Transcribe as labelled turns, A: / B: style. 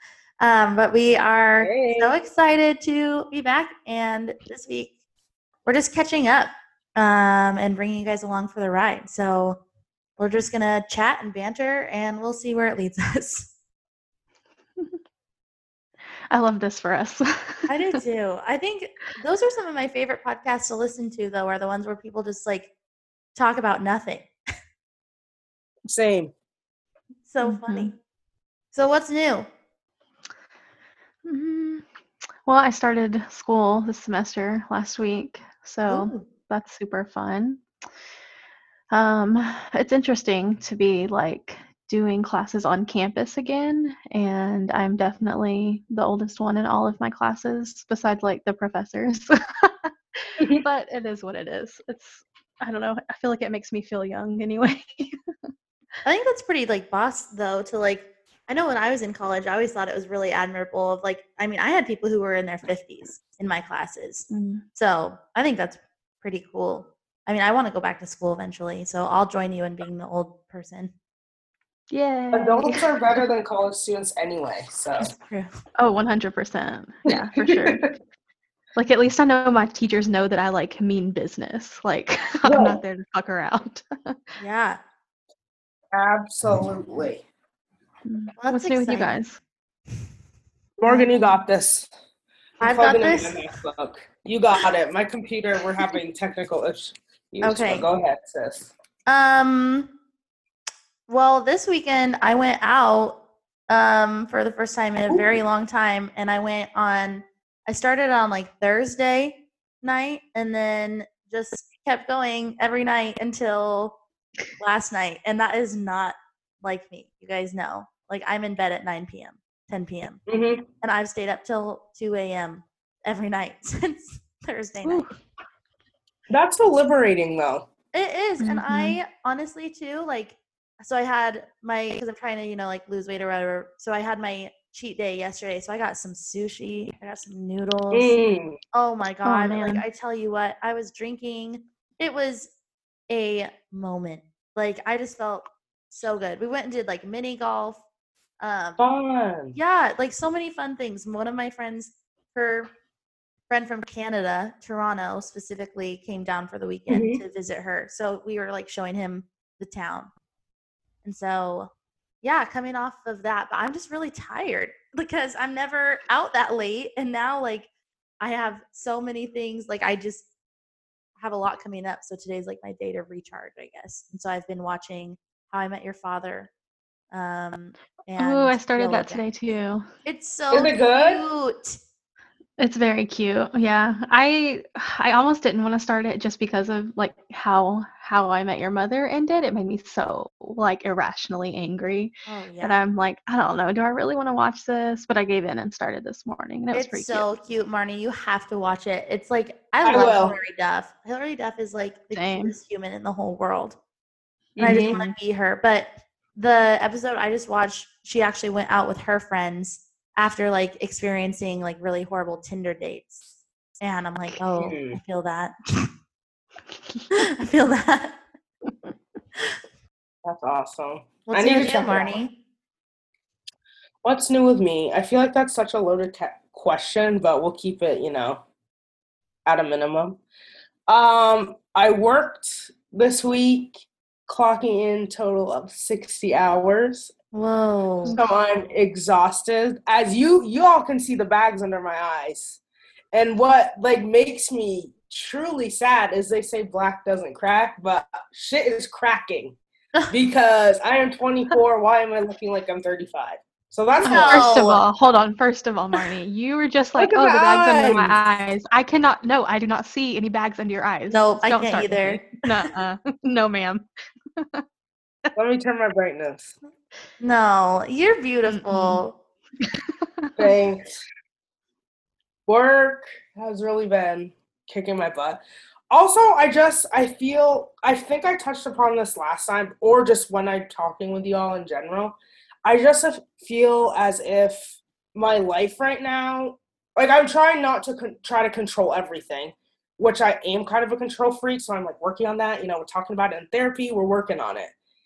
A: um, but we are so excited to be back. And this week, we're just catching up um, and bringing you guys along for the ride. So we're just gonna chat and banter, and we'll see where it leads us.
B: I love this for us.
A: I do too. I think those are some of my favorite podcasts to listen to, though, are the ones where people just like talk about nothing.
C: Same.
A: So
B: Mhm.
A: funny. So what's new?
B: Mhm. Well, I started school this semester last week, so
A: Ooh.
B: that's super fun. Um, it's interesting to be like doing classes on campus again, and I'm definitely the oldest one in all of my classes, besides like the professors. but it is what it is. It's I don't know. I feel like it makes me feel young anyway.
A: I think that's pretty like boss though to like I know when I was in college I always thought it was really admirable of like I mean I had people who were in their 50s in my classes.
B: Mm.
A: So, I think that's pretty cool. I mean, I want to go back to school eventually, so I'll join you in being the old person.
B: Yay.
C: Adults are better than college students anyway. So
A: That's true.
B: Oh, 100%. Yeah, for sure. like, at least I know my teachers know that I like mean business. Like, I'm
C: Right.
B: not there to fuck around.
A: Yeah.
C: absolutely.
A: Well, that's
B: What's new with you guys?
C: Morgan, you got this. I'm
A: I've got this.
C: You got it. My computer, we're having technical issues.
A: Okay.
C: so go ahead, sis.
A: Um well, this weekend I went out um for the first time in a very long time and I went on I started on like Thursday night and then just kept going every night until last night and that is not like me. You guys know. Like I'm in bed at 9 p.m., 10 p.m.
C: hmm
A: and I've stayed up till 2 a.m. every night since Thursday night.
B: Ooh.
C: That's so liberating, though.
A: It is, and
B: Mhm.
A: I honestly too like. So I had my because I'm trying to you know like lose weight or whatever. So I had my cheat day yesterday. So I got some sushi. I got some noodles.
C: Mm.
A: Oh my god!
B: man.
A: like I tell you what, I was drinking. It was a moment. Like I just felt so good. We went and did like mini golf. Um,
C: Fun.
A: yeah, like so many fun things. One of my friends, her friend from Canada, Toronto specifically, came down for the weekend
C: Mhm.
A: to visit her. So we were like showing him the town. And so, yeah, coming off of that, but I'm just really tired because I'm never out that late. And now, like, I have so many things. Like, I just have a lot coming up. So today's like my day to recharge, I guess. And so I've been watching How I Met Your Father. Um, and
B: Oh, I started that today too.
A: It's so
C: Is it good?
A: cute.
B: It's very cute. Yeah. I I almost didn't want to start it just because of like how how I met your mother ended. It made me so like irrationally angry.
A: Oh
B: And
A: yeah.
B: I'm like, I don't know, do I really want to watch this? But I gave in and started this morning and it was
A: It's
B: pretty
A: so cute. Marnie. You have to watch it. It's like I,
C: I
A: love
C: will.
A: Hilary Duff. Hilary Duff is like the
B: Same.
A: cutest human in the whole world. And I just want to mm-hmm. be her. But the episode I just watched, she actually went out with her friends after like experiencing like really horrible Tinder dates. And I'm like, oh, I feel that. I feel that.
C: That's awesome.
A: What's
C: need
A: new
C: to
A: with you,
C: check it out.
A: Marnie?
C: What's new with me? I feel like that's such a loaded te- question, but we'll keep it, you know, at a minimum. Um, I worked this week, clocking in total of 60 hours.
A: Whoa.
C: So I'm exhausted. As you you all can see the bags under my eyes. And what like makes me truly sad is they say black doesn't crack, but shit is cracking. because I am 24. Why am I looking like I'm 35? So that's
A: No.
B: First of all, hold on. First of all, Marnie, you were just like, "Oh, the
C: my
B: bags under my
C: eyes.
B: eyes." I cannot. No, I do not see any bags under your eyes.
A: Nope, I
B: Don't
A: can't
B: start with
A: either.
B: me. Nuh-uh. no, ma'am.
C: let me turn my brightness.
A: No, you're beautiful.
C: Thanks. Work has really been kicking my butt. Also, I just I feel I think I touched upon this last time, or just when I'm talking with y'all in general. I just feel as if my life right now, like I'm trying not to con- try to control everything, which I am kind of a control freak, so I'm like working on that. You know, we're talking about it in therapy, we're working on it.